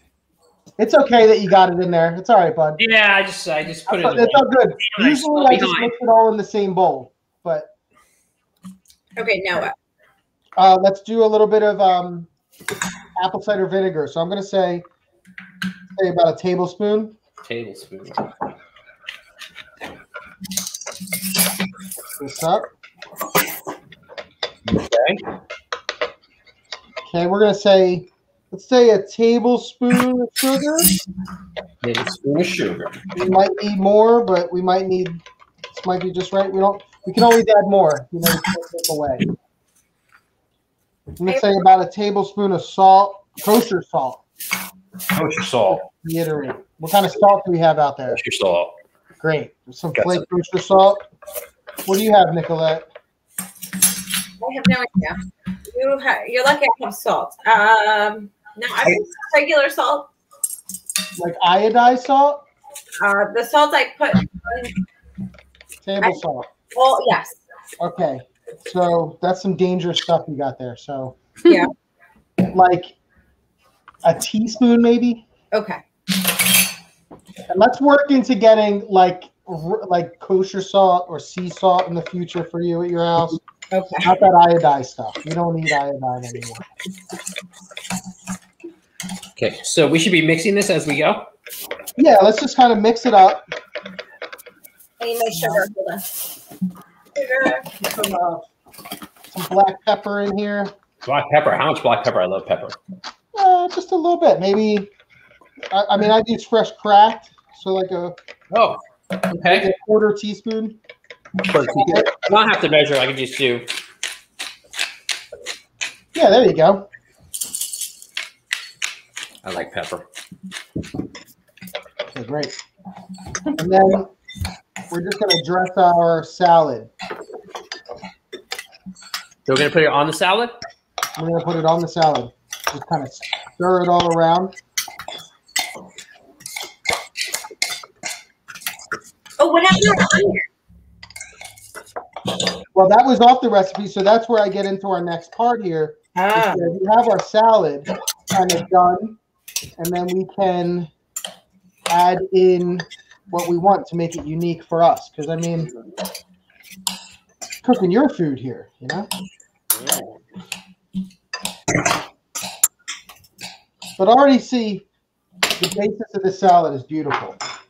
It's okay that you got it in there. It's all right, bud. yeah, I just I just put it It's all good. Usually I just mix it all in the same bowl, but Okay, now what? uh, let's do a little bit of um, apple cider vinegar. So I'm gonna say say about a tablespoon. tablespoon. This up. Okay. Okay, we're gonna say let's say a tablespoon of sugar. Tablespoon of sugar. We might need more, but we might need this might be just right. We don't. We can always add more. You know, can't take away. I'm gonna say about a tablespoon of salt, kosher salt. Kosher salt. Reiterate. What kind of salt do we have out there? Kosher salt. Great. Some Got flake kosher salt. What do you have, Nicolette? I have no idea. You ha- you're lucky I have salt. Um, no, I put regular salt. Like iodized salt? Uh, the salt I put. Table I- salt. Well, yes. Okay. So that's some dangerous stuff you got there. So Yeah. like a teaspoon maybe? Okay. And let's work into getting like like kosher salt or sea salt in the future for you at your house. Okay. Not that iodized stuff. You don't need iodine anymore. Okay, so we should be mixing this as we go. Yeah, let's just kind of mix it up. I need my sugar. Hold on. Sugar. Some, uh, some black pepper in here. Black pepper. How much black pepper? I love pepper. Uh, just a little bit, maybe. I, I mean, I use fresh cracked, so like a, Oh, like okay. a quarter teaspoon. I don't have to measure. I can just do. Yeah, there you go. I like pepper. Okay, great. And then we're just gonna dress our salad. So we're gonna put it on the salad. We're gonna put it on the salad. Just kind of stir it all around. Oh, what happened to our? Well, that was off the recipe, so that's where I get into our next part here. Ah. We have our salad kind of done, and then we can add in what we want to make it unique for us. Because I mean, cooking your food here, you know. But I already see the basis of the salad is beautiful.